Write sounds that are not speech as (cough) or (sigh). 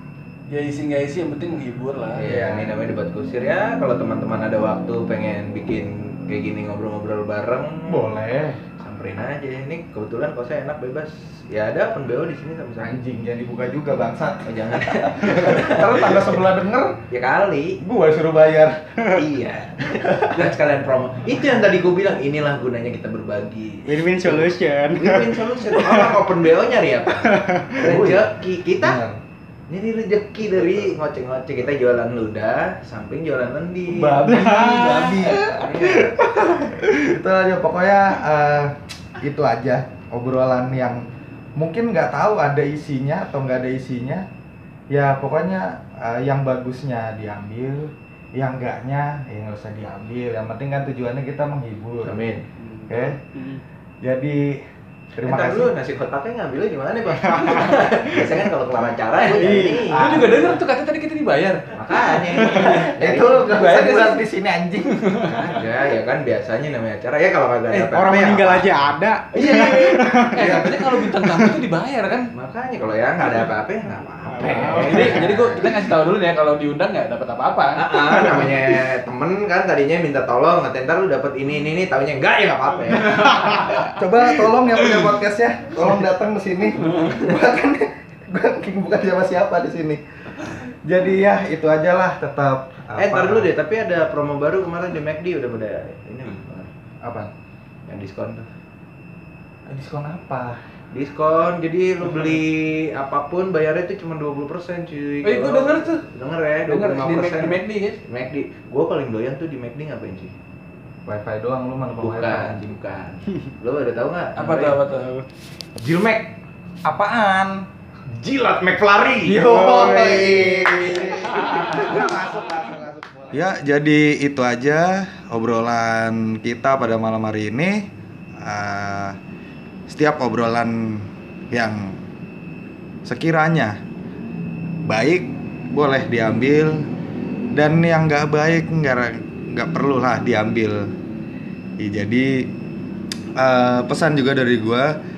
Ya isi nggak isi yang penting menghibur lah. Iya, ini namanya debat kusir ya. Kalau teman-teman ada waktu pengen bikin kayak gini ngobrol-ngobrol bareng, Boleh. Samperin aja. Ini kebetulan kosnya enak bebas. Ya ada open BO di sini sama sama. Anjing jangan dibuka juga bangsat. Oh, jangan. (laughs) Terus tangga sebelah denger, ya kali. gua suruh bayar. (laughs) iya. Dan sekalian promo. Itu yang tadi gue bilang, inilah gunanya kita berbagi. Win-win solution. Win-win solution. Orang (laughs) open BO nyari apa? Rezeki kita. Bener. Jadi rezeki dari ngoceh-ngoceh kita jualan ludah, samping jualan lendi. babi babi itu aja pokoknya eh, itu aja obrolan yang mungkin nggak tahu ada isinya atau nggak ada isinya ya pokoknya eh, yang bagusnya diambil yang enggaknya ya nggak usah diambil yang penting kan tujuannya kita menghibur oke Amin. Hmm. jadi terima Entar kasih dulu nasi kotaknya ngambilnya di mana, Bang? (laughs) Biasanya kan kalau kelar acara ya Iya. Lu juga denger tuh kata tadi kita dibayar. Makanya. (laughs) itu nggak Bayar usah nggak dibahas sih? di sini anjing Ada ya kan biasanya namanya acara ya kalau kagak Eh, ada orang apa-apa ya meninggal aja ada. Iya. Eh, katanya kalau bintang tamu itu dibayar kan? Makanya kalau ya nggak ada apa-apa ya nggak apa-apa. Jadi, jadi gua kita ngasih tahu dulu nih ya kalau diundang nggak dapat apa-apa. Ah, ah, namanya temen kan tadinya minta tolong, nggak ntar lu dapet ini ini ini, taunya enggak ya nggak apa-apa ya. (laughs) coba tolong yang punya podcast ya tolong datang ke sini. Kan gua bukan siapa siapa di sini. Jadi ya itu aja lah tetap Eh, ntar dulu deh, tapi ada promo baru kemarin di McD udah pada ini. Apa? Yang diskon tuh. Diskon apa Diskon, jadi lu beli apa pun bayarnya itu cuma 20% cuy. Eh, gua Kalau- denger tuh. Denger ya, Denger 25%. di Mac- di McD? Di McD. Gua paling doyan tuh di McD ngapain cuy? wifi doang lu mana Bukan, wifi bukan. Lu udah tahu nggak? Apa tuh apa tuh? Jilmek. apaan Jilat McFlurry. Ya, jadi itu aja obrolan kita pada malam hari ini. Eh, setiap obrolan yang sekiranya baik boleh diambil. Dan yang nggak baik nggak nggak perlu lah diambil. Ya, jadi eh, pesan juga dari gua